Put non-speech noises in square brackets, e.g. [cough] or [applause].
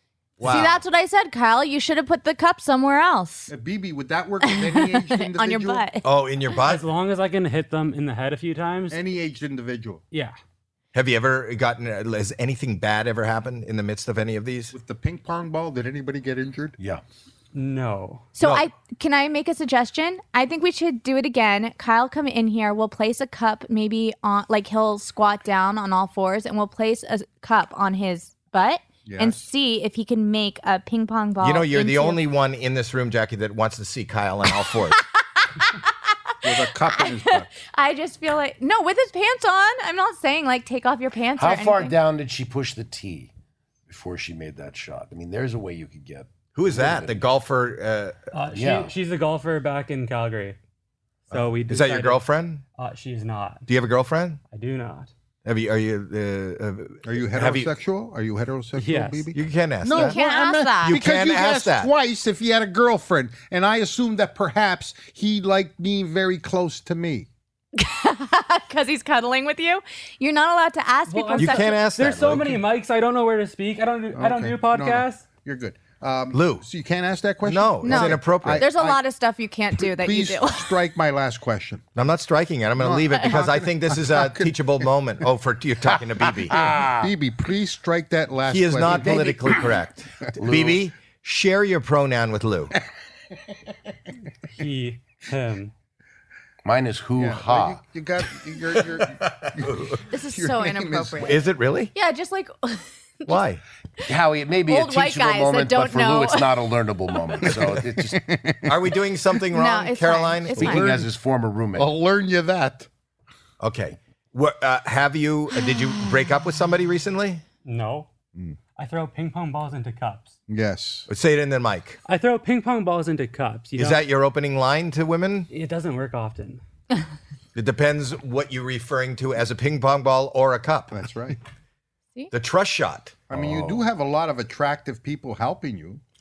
Wow. See, that's what I said, Kyle. You should have put the cup somewhere else Uh, BB, would that work with any aged [laughs] individual? on your butt. [laughs] oh, in [laughs] your butt. As long as I can hit them in the head a few times. Any aged individual yeah. Have you ever gotten? Has anything bad ever happened in the midst of any of these? with the ping pong ball. Did anybody get injured? Yeah. No. So No. I can I make a suggestion? I think we should do it again. Kyle, come in here. We'll place a cup maybe on like he'll squat down on all fours, and we'll place a cup on his butt and Yes. see if he can make a ping pong ball. You know, you're the into- only one in this room, Jackie, that wants to see Kyle on all fours. [laughs] With a cup in his butt. [laughs] I just feel like no, with his pants on. I'm not saying like take off your pants. How or far anything. down did she push the tee before she made that shot? I mean, there's a way you could get. Who is that? The golfer? Uh, Uh, she, Yeah. She's a golfer back in Calgary. So we Uh, is that your decided- girlfriend? Uh, she's not. Do you have a girlfriend? I do [laughs] not. Have you? Are you? Uh, uh, Are you Have you- heterosexual? Are you heterosexual, Yes. BB? you can ask. No, that. can't well, I'm ask not- that. You Because can't you ask asked that. twice if he had a girlfriend, and I assumed that perhaps he liked me very close to me. because he's cuddling with you. You're not allowed to ask Well, people. you such- can't ask There's that. so Lou. many mics. I don't know where to speak. I don't. Do, I don't Okay. do No, no. podcasts. You're good, um, Lou. So you can't ask that question. No, No. it's inappropriate. There's a lot of stuff you can't do that you Please do. [laughs] strike my last question. I'm not striking it. I'm going to leave it because I think this is a [laughs] teachable moment. Oh, for you're talking to BB. BB, Ah. please strike that last. He is question. not politically [laughs] correct. BB, share your pronoun with Lou. He, him. Mine is hoo Yeah, ha. well, you, [laughs] you got. You're, you're, This is Your so name is- inappropriate. Is it really? yeah, just like Why? Howie, it may be Old a white teachable guys that moment, but don't for know. Lou, it's not a learnable moment. [laughs] So it just Are we doing something wrong, it's fine. Caroline? It's speaking fine. as his former roommate. I'll learn you that. Okay. What uh, have you? Uh, did you break up with somebody recently? No. I throw ping pong balls into cups. Yes. Say it in the mic. I throw ping pong balls into cups. You Is know? that your opening line to women? It doesn't work often. [laughs] It depends what you're referring to as a ping pong ball or a cup. That's [laughs] right. The trust shot. I mean, you Oh. do have a lot of attractive people helping you.